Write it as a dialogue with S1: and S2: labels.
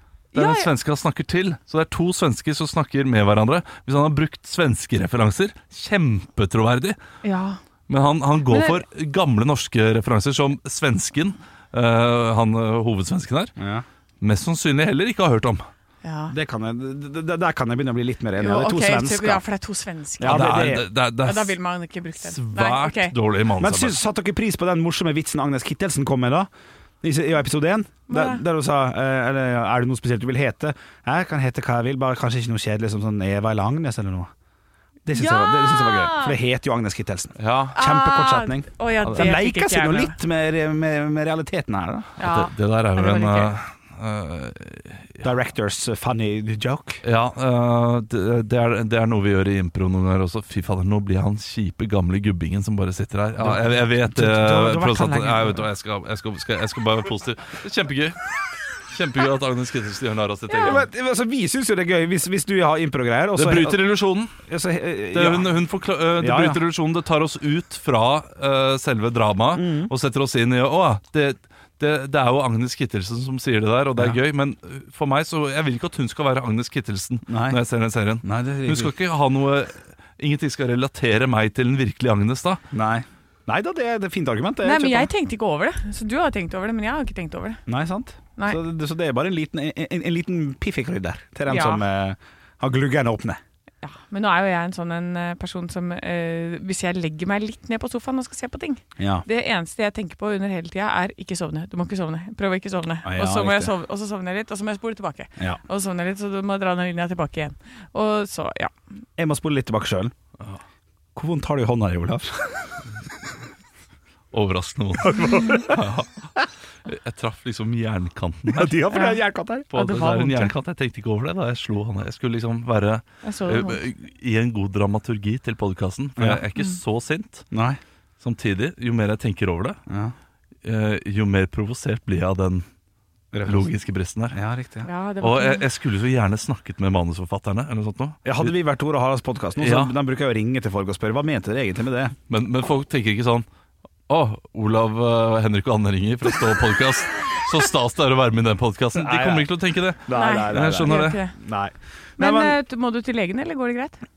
S1: Det er
S2: Ja,
S1: en
S2: ja.
S1: svenske han snakker til. Så det er to svensker som snakker med hverandre. Hvis han har brukt svenskereferanser, kjempetroverdig.
S2: Ja.
S1: Men han, han går
S2: Men det-
S1: for gamle norske referanser, som svensken, eh, han eh, hovedsvensken her,
S3: Ja.
S1: mest sannsynlig heller ikke har hørt om.
S2: ja.
S3: Det kan jeg, det- det- der kan jeg begynne å bli litt mer enig.
S2: Jo,
S3: det er to
S2: ok,
S3: svensker.
S2: Ja, for det er to svensker.
S3: Ja,
S2: Ja,
S1: det er,
S3: det-
S1: det, det, det
S2: da
S1: er
S2: vil man ikke bruke den.
S1: svært
S2: Nei, ok.
S1: dårlig
S3: Men
S1: manusarbeid.
S3: syns, satte dere pris på den morsomme vitsen Agnes Kittelsen kom med da? I se- i episode 1, der,
S2: Nei.
S3: der hun sa eh, eller, Er det noe spesielt du vil hete? Jeg kan hete hva jeg vil, bare kanskje ikke noe kjedelig som sånn Eva eller Agnes eller noe. Det syns jeg, var- det syns jeg var gøy, for det heter jo Agnes Kittelsen.
S1: Ja,
S3: Kjempekortsetning.
S2: Ah, å ja, det
S3: De
S2: fikk ikke
S3: leker seg
S2: jeg
S3: nå
S2: med.
S3: litt med, med, med realiteten her. Da.
S2: Ja.
S1: det, det der er
S2: Ja,
S1: jo
S2: det
S1: en
S2: var
S1: eh, eh,
S3: Directors eh, funny joke.
S1: Ja, eh, det, det, er, det er noe vi gjør i impro noen ganger også. Fy fader, nå blir han kjipe gamle gubbingen som bare sitter her. Ja, jeg, jeg vet
S3: Du- du- du
S1: det.
S3: har vært her
S1: produsenten.
S3: lenge.
S1: Nei, vet du hva, Jeg, skal- jeg, skal- skal- jeg skal bare være positiv. Det er Kjempegøy. Kjempegøy at Agnes Kittelsen gjør narr av sitt
S3: Ja, men,
S1: eget.
S3: altså, vi syns jo det er gøy, hvis, hvis du har impro-greier. og
S1: Det
S3: så-
S1: bryter illusjonen.
S3: Ja, så- eh,
S1: Det,
S3: ja.
S1: hun, hun forkla- øh, det
S3: Ja, ja.
S1: bryter illusjonen. Det tar oss ut fra øh, selve dramaet
S3: Mm.
S1: og setter oss inn i Å, det, det, det er jo Agnes Kittelsen som sier det der, og det er
S3: Ja.
S1: gøy. Men øh, for meg så Jeg vil ikke at hun skal være Agnes Kittelsen
S3: Nei.
S1: når jeg ser den serien.
S3: Nei, det er
S1: Hun skal ikke ha noe Ingenting skal relatere meg til den virkelige Agnes, da.
S3: Nei. Nei da, det er det er et fint argument. det er
S2: Nei, men
S3: kjøper
S2: jeg tenkte ikke over det. Så du har tenkt over det, men jeg har ikke tenkt over det.
S3: Nei, sant?
S2: Nei.
S3: Så, det, så det er bare en liten, en, en, en liten piffikrydder til dem
S2: Ja.
S3: som eh, har gluggene åpne.
S2: Ja, men nå er jo jeg en sånn en eh, person som eh, Hvis jeg legger meg litt ned på sofaen og skal se på ting
S3: Ja.
S2: Det eneste jeg tenker på under hele tida, er ikke sovne. Du må ikke sovne. Prøv å ikke sovne.
S3: Ah, ja,
S2: og, så må jeg
S3: riktig.
S2: sove, og så sovner jeg litt, og så må jeg spole tilbake.
S3: Ja.
S2: Og så sovner jeg litt, så du må dra den linja tilbake igjen. Og så, ja.
S3: Jeg må spole litt tilbake sjøl. Hvor vondt har du i hånda di, Olav?
S1: Overraskende vondt. ja. Jeg traff liksom jernkanten her.
S3: de har
S2: Ja.
S3: jernkatt her.
S1: På
S2: Ja,
S1: at
S2: det
S1: det
S2: var
S1: er en
S2: vondt, ja.
S1: jernkant. Jeg tenkte ikke over det da jeg slo han. Jeg skulle liksom være
S2: Jeg så det. nå.
S1: øh, i en god dramaturgi til podkasten. For
S3: Ja.
S1: jeg er ikke
S2: Mm.
S1: så sint.
S3: Nei.
S1: Samtidig, jo mer jeg tenker over det,
S3: Ja,
S1: eh, jo mer provosert blir jeg av den logiske bristen her.
S3: ja riktig. Ja.
S2: Ja, det
S1: Og
S2: var
S1: jeg,
S2: ikke noe.
S1: jeg skulle så gjerne snakket med manusforfatterne, eller noe sånt noe.
S3: Ja, hadde vi vært Tore Haralds podkast nå, så
S1: Ja.
S3: de bruker jeg å ringe til folk og spørre hva mente dere egentlig med det.
S1: Men, men folk tenker ikke sånn Å, Olav, eh, Henrik og Anne ringer fra Stå podkast. Så stas det er å være med i den podkasten. De
S3: Nei,
S1: kommer
S3: nei.
S1: ikke til å tenke det.
S2: Nei,
S1: nei, nei. Jeg skjønner.
S2: Gjør
S1: det.
S2: ikke det.
S3: Nei. Nei,
S2: Men,
S3: men,
S2: eh, du- må du til legen, eller går det greit?